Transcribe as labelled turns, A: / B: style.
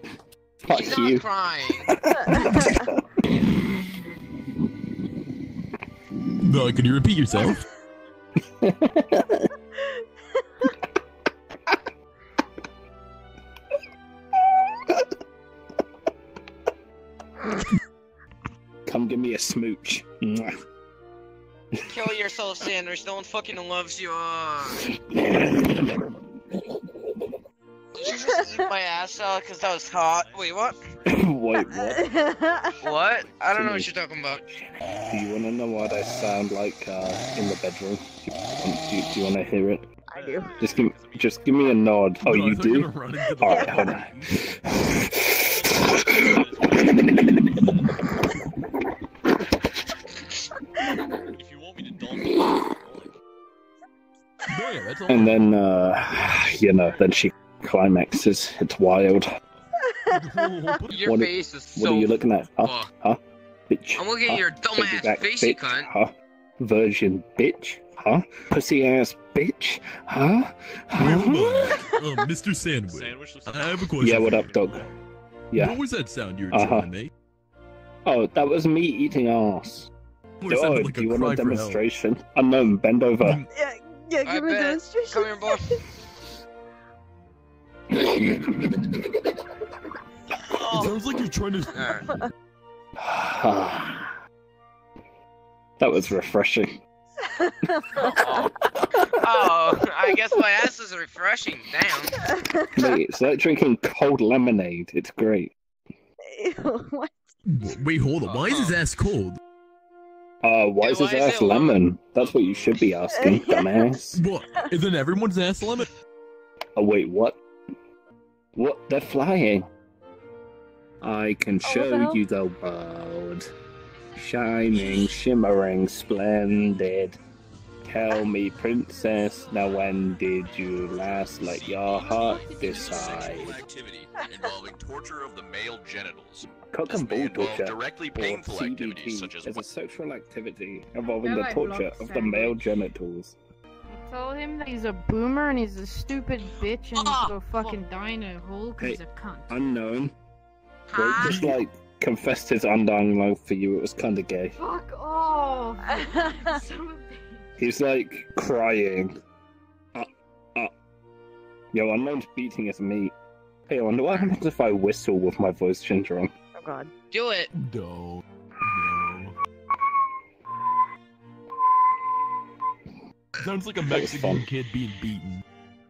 A: Fuck
B: He's
A: you.
B: not crying.
C: No, can you repeat yourself?
A: Come give me a smooch.
B: Kill yourself, Sanders. No one fucking loves you. Uh, did you just eat my ass out because that was hot? Wait, what?
A: Wait, what?
B: What? I don't know what you're talking about.
A: Do you want to know what I sound like uh, in the bedroom? Do you, want- do you, do you want to hear it?
D: I do.
A: Just give, just give me a nod. Oh,
C: No,
A: you do?
C: were gonna run into the
A: All right, hold
E: If you want me to dump it,
C: Oh, yeah.
A: And then, uh, you know, then she climaxes. It's wild.
B: Your
A: What are-
B: face is so.
A: What are you looking at? Huh?
B: fucked.
A: Huh? Bitch.
B: I'm looking
A: huh?
B: at your
A: Take
B: dumbass
A: it back,
B: face, you
A: bitch.
B: cunt.
A: Huh? Virgin bitch. Huh? Pussy ass bitch. Huh? Huh?
C: on. Um, Mr. Sandwich.
E: Sandwich
C: I have a question.
A: Yeah, what up,
C: you.
A: dog? Yeah.
C: What was that sound you were
A: Uh-huh.
C: trying to make?
A: Oh, that was me eating ass.
C: Oh,
A: Oh,
C: like
A: do
C: a
A: you want a
C: for help.
A: demonstration? Unknown, bend over.
D: Yeah, yeah,
B: I
D: give me a demonstration.
B: Come here, boy.
C: It sounds like you're trying to.
B: Alright.
A: that was refreshing.
B: Oh, I guess my ass is refreshing. Damn.
A: Mate, it's like drinking cold lemonade. It's great.
D: Ew, what?
C: Wait, hold on. Why is his ass cold?
A: Uh, why
B: Yeah,
A: is
B: why
A: his
B: is
A: ass
B: it lemon?
A: lemon? That's what you should be asking, dumbass.
C: What? Isn't everyone's ass lemon?
A: Oh wait, what? What? They're flying. I can
D: Oh,
A: show
D: the hell?
A: you the world. Shining, shimmering, splendid. Tell me, princess, now when did you last let your heart decide?
F: Activity involving torture of the male genitals.
A: Cock and
F: may
A: ball torture,
F: directly
A: or
F: painful activities
A: CBT,
F: such as
A: is a sexual activity involving the torture of the male
G: sandwich.
A: genitals.
G: Tell him that he's a boomer and he's a stupid bitch and
B: Ah,
G: he'll go fucking die in a hole because he's a cunt.
A: Unknown.
B: Huh?
A: Wait, just like confessed his undying love for you. It was kind of gay.
G: Fuck off!
A: He's like crying. Uh, uh. Yo, unknown's beating his meat. Hey, I wonder what happens if I whistle with my voice ginger on.
D: Oh god.
B: Do it.
C: No. No. Sounds like a Mexican kid being beaten.